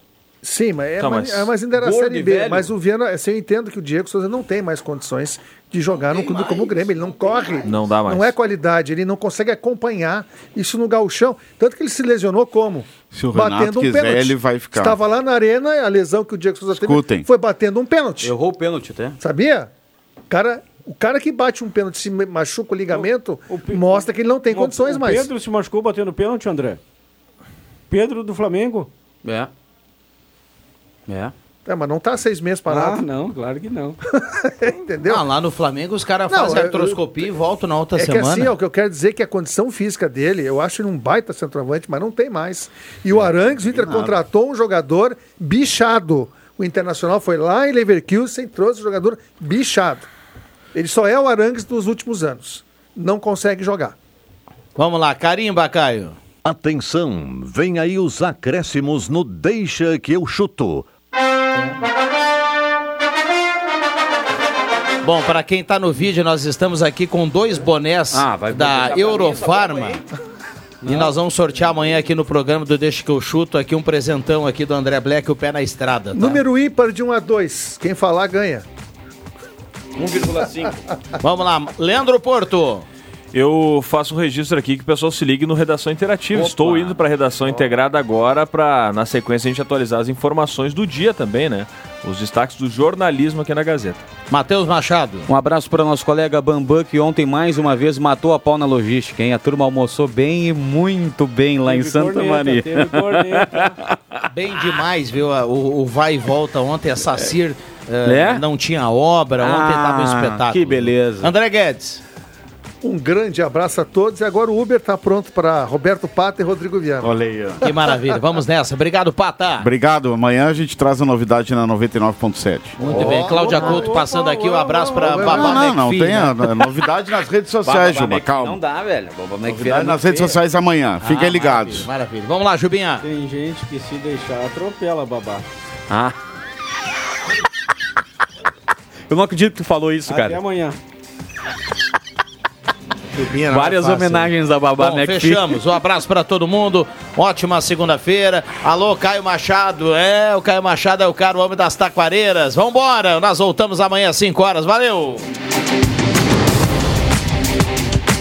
Sim, mas, é, Tá, mas... mas é, mas ainda era a gordo e Série B. velho. Mas o Viana, assim, eu entendo que o Diego Souza não tem mais condições de jogar num clube como o Grêmio. Ele não, corre. Não dá mais. Não é qualidade. Ele não consegue acompanhar isso no gauchão. Tanto que ele se lesionou como? um Se o Renato quiser, ele vai ficar. Estava lá na arena, a lesão que o Diego Souza Escutem. teve foi batendo um pênalti. Errou o pênalti até. Sabia? O cara, o cara que bate um pênalti, se me- machuca o ligamento, mostra que ele não tem condições o mais. Pedro se machucou batendo pênalti, André. Pedro do Flamengo? É. É. É, mas não tá seis meses Ah, parado, não, claro que não. entendeu? Ah, lá no Flamengo os caras Não, fazem eu- artroscopia e voltam na outra é que semana. assim, ó, o que eu quero dizer é que a condição física dele, eu acho ele um baita centroavante, mas não tem mais. E o Arangues, o Inter contratou um jogador bichado. O Internacional foi lá em Leverkusen, trouxe o jogador bichado. Ele só é o Arangues dos últimos anos. Não consegue jogar. Vamos lá, carimba, Caio. Atenção, vem aí os acréscimos no Deixa que eu chuto. Bom, para quem tá no vídeo, nós estamos aqui com dois bonés Ah, vai da botar pra mim Eurofarma. E nós vamos sortear amanhã aqui no programa do Deixa que eu chuto aqui um presentão aqui do André Black, o pé na estrada. tá? Número ímpar de 1 a 2. Quem falar ganha. 1,5. Vamos lá, Leandro Porto. Eu faço um registro aqui que o pessoal se ligue no Redação Interativa. Estou indo para a Redação Integrada agora para, na sequência, a gente atualizar as informações do dia também, né? Os destaques do jornalismo aqui na Gazeta. Matheus Machado. Um abraço para o nosso colega Bambam, que ontem mais uma vez matou a pau na logística, hein? A turma almoçou bem e muito bem lá em Santa Maria. Teve corneta. Bem demais, viu? a- O, o vai e volta ontem, a Sacir eh, É? não tinha obra, ontem Ah, tava um espetáculo. que beleza. André Guedes. Um grande abraço a todos. E agora o Uber está pronto para Roberto Pato e Rodrigo Viana. Olha aí, ó. Que maravilha. Vamos nessa. Obrigado, Pata. Obrigado. Amanhã a gente traz a novidade na 99.7. Muito bem. Cláudia Couto passando aqui. Um abraço para opa, Babá Não, não, não. McPhee, Tem né? a a novidade nas redes sociais, Juba. Calma. dá, velho. Boba Novidade nas redes sociais amanhã. Fiquem Ah, ligados. Maravilha, maravilha. Vamos lá, Jubinha. Tem gente que se deixar atropela, babá. Ah. Eu não acredito que tu falou isso, Até cara. amanhã. Várias homenagens a Babá Bom, McPhee. fechamos. Um abraço para todo mundo. Ótima segunda-feira. Alô, Caio Machado. É, o Caio Machado é o cara, o homem das taquareiras. Vambora. Nós voltamos amanhã às 5 horas. Valeu.